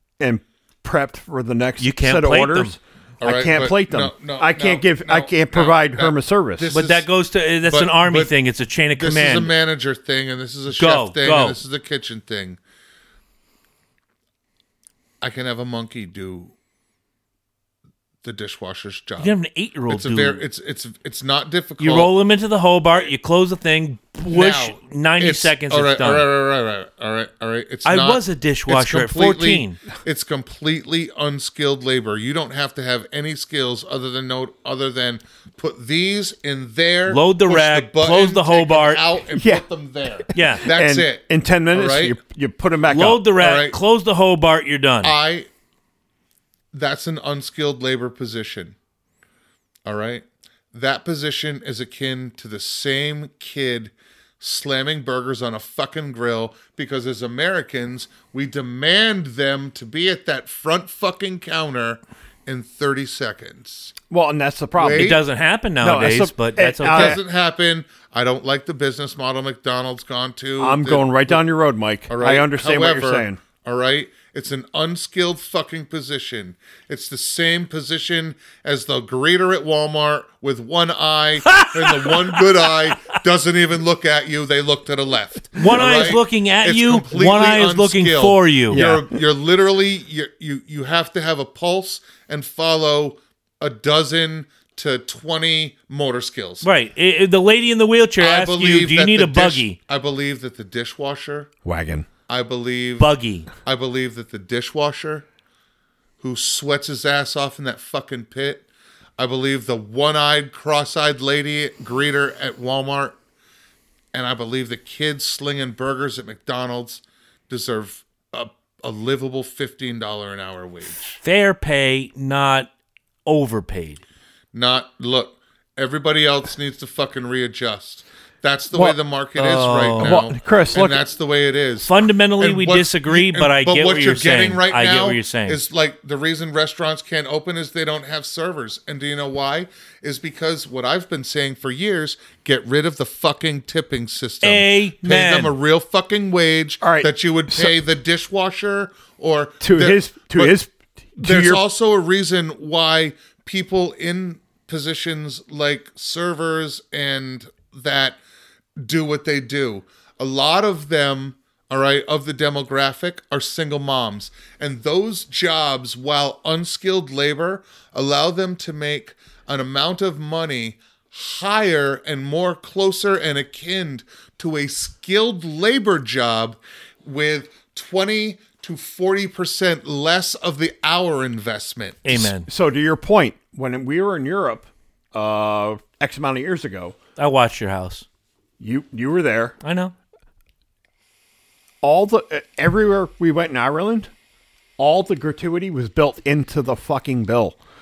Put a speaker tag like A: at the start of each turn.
A: and prepped for the next
B: You can't
A: set of
B: plate
A: orders,
B: them.
C: All
A: I
C: right,
A: can't
C: but
A: plate them.
C: no, no,
A: I can't
C: no,
A: give. I
C: no,
A: can't
C: no,
A: provide
C: no.
A: Herma service.
C: This
A: but
B: But
C: is-
B: that goes to eh, that's
C: but-
B: an army
C: but
B: thing. It's a chain of
C: This is a
B: command.
C: manager thing, and this is a
B: Go,
C: chef thing,
B: go.
C: and this is a kitchen thing. I can have a monkey do the dishwasher's job.
B: you have an eight year old
C: it's a
B: dude.
C: very it's it's it's not difficult.
B: you roll him into the Hobart. You close the thing. Whoosh.
C: Now,
B: Ninety
C: it's-
B: seconds.
C: All right,
B: it's done.
C: all right, all right, all right, all right, all right. It's
B: I
C: not-
B: was a dishwasher at
C: completely-
B: 14.
C: It's completely unskilled labor. You don't have to have any skills other than no other than put these in there,
B: Load the
C: push
B: rack, close the
C: take them
B: Hobart.
C: out, and
A: Yeah.
C: put them there.
B: Yeah.
C: that's
A: and
C: it.
A: In ten minutes,
C: All right?
A: you you put them back
B: Load
A: up.
B: the rack.
C: All right.
B: Close the Hobart. You're done.
C: I that's an unskilled labor position. All right. That position is akin to the same kid slamming burgers on a fucking grill because as Americans, we demand them to be at that front fucking counter in 30 seconds.
A: well, and that's the problem.
B: it
C: Wait.
B: doesn't happen
A: that's
B: nowadays,
A: a-
B: but that's
A: it-
B: okay.
A: uh,
C: Doesn't happen. I don't like the business model McDonald's gone to.
A: I'm
C: The-
A: going right down your road, Mike.
C: All right.
A: I understand
C: However,
A: what you're saying.
C: All right. It's an unskilled fucking position. It's the same position as the greeter at Walmart with one eye, and the one good eye doesn't even look at you. They look to the left.
B: One
C: All
B: eye is
C: right?
B: looking at
C: It's
B: you,
C: completely
B: one eye is looking
C: unskilled.
B: for you.
C: You're you're literally you you you have to have a pulse and follow a dozen to twenty motor skills.
B: Right. I- I- the lady in the wheelchair
C: I
B: asks you,
C: believe
B: do you
C: that
B: need
C: the
B: a
C: dish-
B: buggy?
C: I believe that the dishwasher.
A: Wagon.
C: I believe
B: Buggy.
C: I believe that the dishwasher who sweats his ass off in that fucking pit, I believe the one eyed, cross eyed lady greeter at Walmart, and I believe the kids slinging burgers at McDonald's deserve a, a livable $15 an hour wage.
B: Fair pay, not overpaid.
C: Not, look, everybody else needs to fucking readjust. That's the way
A: Well- uh,
C: the market is right now.
A: Well, Chris,
C: and
A: look-
C: that's the way it is.
B: Fundamentally,
C: And
B: we
C: what's-
B: disagree,
C: and-
B: but I get
C: what
B: what you're saying.
C: getting right
B: I get
C: now
B: what you're saying.
C: Is like the reason restaurants can't open is they don't have servers. And do you know why? Is because what I've been saying for years: get rid of the fucking tipping system. Pay
B: Amen.
C: them a real fucking wage
A: All right,
C: that you would
A: so-
C: pay the dishwasher or
A: To
C: the-
A: his to
C: but
A: his to
C: There's
A: your
C: also a reason why people in positions like servers and that do what they do. A lot of them, all right, of the demographic are single moms. And those jobs, while unskilled labor, allow them to make an amount of money higher and more closer and akin to a skilled labor job with 20 to 40% less of the hour investment.
B: Amen.
A: So to your point, when we were in Europe, uh, X amount of years ago,
B: I watched your house.
A: you you were there.
B: I know.
A: All the e, everywhere we went in Ireland, all the gratuity was built into the fucking bill